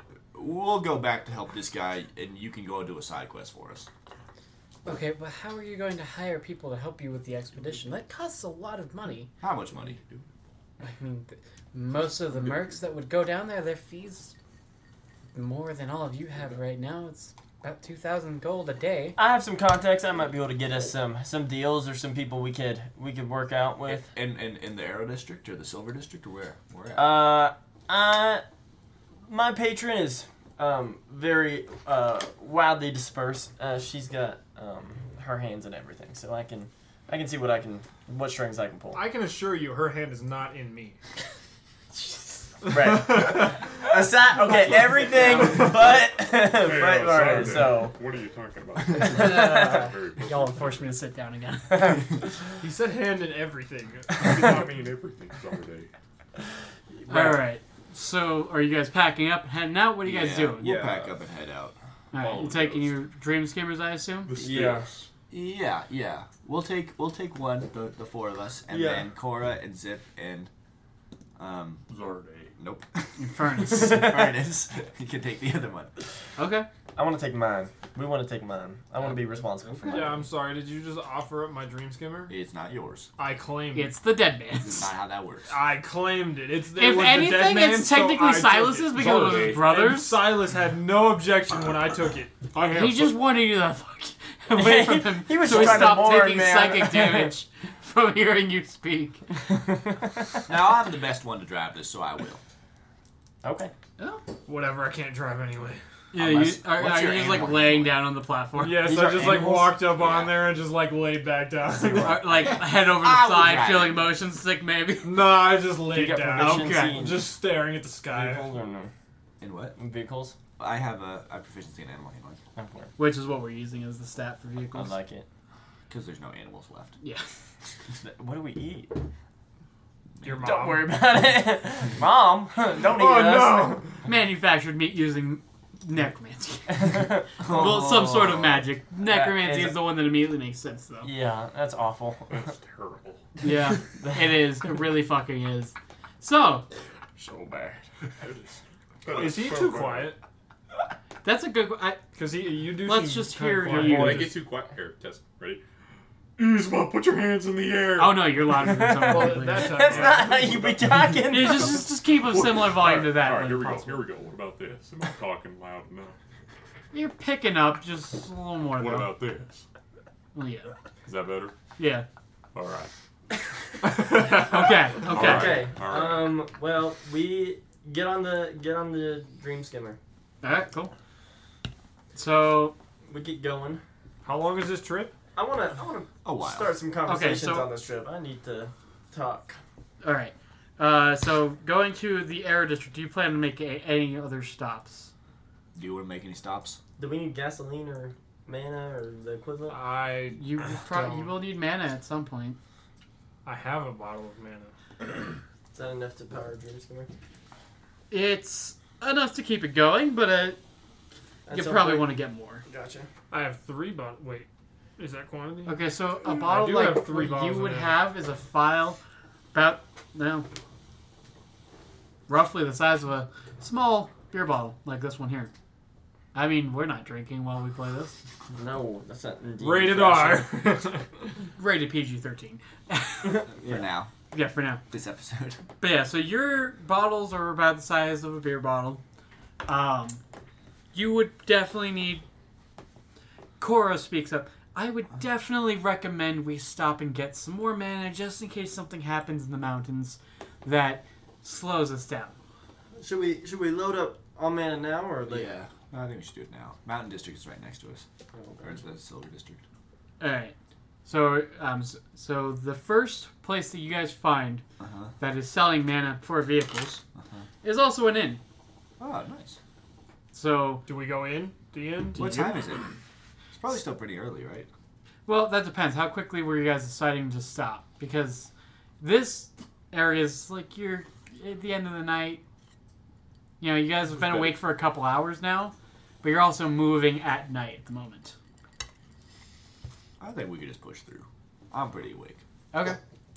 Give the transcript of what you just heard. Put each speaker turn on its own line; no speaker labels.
we'll go back to help this guy, and you can go do a side quest for us.
Okay, but how are you going to hire people to help you with the expedition? That costs a lot of money.
How much money?
I mean, th- most of the mercs that would go down there, their fees more than all of you have right now. It's about 2,000 gold a day.
I have some contacts. I might be able to get us some some deals or some people we could we could work out with.
In in, in the Aero District or the Silver District or where? Where? At?
Uh, uh, my patron is um, very uh, wildly dispersed. Uh, she's got um, her hands and everything, so I can I can see what I can what strings I can pull.
I can assure you, her hand is not in me.
Right. Aside, okay, everything but
Hey,
but
uh,
Lauren,
sorry,
So
What are you talking about? Very perfect.
Y'all will force me to sit down again.
He said hand in everything.
I mean everything Saturday.
All right. So, are you guys packing up and heading out? What are you guys
Yeah,
doing?
We'll
Yeah.
pack up and head out.
All right, you
Follow
taking
those.
your dream skimmers, I assume?
The
Yeah.
steps.
Yeah, yeah. We'll take we'll take one, the, the four of us, and
Yeah.
then Cora and Zip and um
Zarday.
nope.
Furnace.
Ernest. you can take the other one.
okay.
I want to take mine. We want to take mine. I want to be responsible for mine.
yeah, I'm sorry. Did you just offer up my dream skimmer?
It's not yours.
I claimed it.
It's the dead
It's
man's.
not how that works.
I claimed it. It's it
If
was the dead
anything,
man,
it's
so
technically
I took
Silas's
it.
because it was
Totally.
his
And
And
brother's.
Silas had no objection when I took it.
I have
He just wanted you the fuck away from him.
He was
so he
trying to
stopped
mourn,
taking
man.
psychic damage from hearing you speak.
Now I'm the best one to drive this, so I will.
Okay.
Whatever, I can't drive anyway.
Yeah, you,
Unless-
are,
what's
are you
your
just like
animal?
laying down on the platform?
Yes,
These
I
are
just like
animals?
walked up
Yeah.
on there and just like laid back down.
Or, like head over the
I would
side,
rather-
feeling motion sick, maybe.
no, I just
Do you
laid
get
down.
proficiency
okay.
in
Just staring at the sky.
vehicles or no?
In what?
Vehicles?
I have a I have proficiency in animal handling
Okay.
Which is what we're using as the stat for
I
vehicles.
like it.
because there's no animals left.
yeah.
What do we eat?
Your mom.
Don't worry about it. Mom, don't eat
Oh
Manufactured meat using necromancy.
us.
well, some sort
Oh.
of magic. Necromancy
is-
is the one that immediately makes sense, though.
yeah, that's awful.
That's terrible.
Yeah, it is. It really fucking is. So
So bad. That is-
no!
that
Is he
so
too
bad.
quiet?
that's a good. I,
Because he, you do.
Let's
seem
just
kinda
hear
quiet.
you.
When I
Just-
get too quiet, here, test. Ready?
Yzma, put your hands in the air.
oh no, you're louder than someone.
Well,
completely.
that time,
That's
yeah.
not how you be talking.
yeah, just, just just keep a similar volume to that.
All
when
right, here we go.
possible.
Here we go. What about this? Am I talking loud enough?
You're picking up just a little more.
What
though.
about this?
Well, yeah,
Is that better?
yeah.
All right.
Okay, okay.
right.
Okay.
All right.
Um. Well, we get on the get on the dream skimmer.
All right, cool. So
We get going.
How long is this trip?
I wanna I wanna
A while.
start some conversations
so-
on this trip. I need to talk.
All right. Uh, so going to the Air District, do you plan to make a- any other stops?
Do you want to make any stops?
Do we need gasoline or mana or the equivalent?
I
You pro- you
Don't.
will need mana at some point.
I have a bottle of mana.
Is that enough to power a dream skimmer?
It's enough to keep it going, but uh, you probably want to get more.
to. Gotcha.
I have three bottles. Wait, is that quantity?
Okay, so a bottle
do
like
have three
what you
bottles in
would
there.
have is a file about no, roughly the size of a small beer bottle like this one here. I mean, we're not drinking while we play this.
No, that's not indeed
Rated
fashion.
R.
Rated PG thirteen.
For now,
Yeah, for now.
this episode.
But yeah, so your bottles are about the size of a beer bottle. Um, you would definitely need. Coro speaks up. I would definitely recommend we stop and get some more mana just in case something happens in the mountains that slows us down.
Should we should we load up all mana now or later?
yeah, I think we should do it now. Mountain District is right next to us, or it's
Oh, Okay.
the Silver District.
All right. So um, s- so the first place that you guys find
Uh huh.
that is selling mana for vehicles is also an inn.
Oh, nice.
So
Do we go in? The end?
What time is it? It's probably still pretty early, right?
Well, that depends. How quickly were you guys deciding to stop? Because this area is like you're at the end of the night. You know, you guys have been
Okay.
awake for a couple hours now, but you're also moving at night at the moment.
I think we could just push through. I'm pretty awake.
Okay.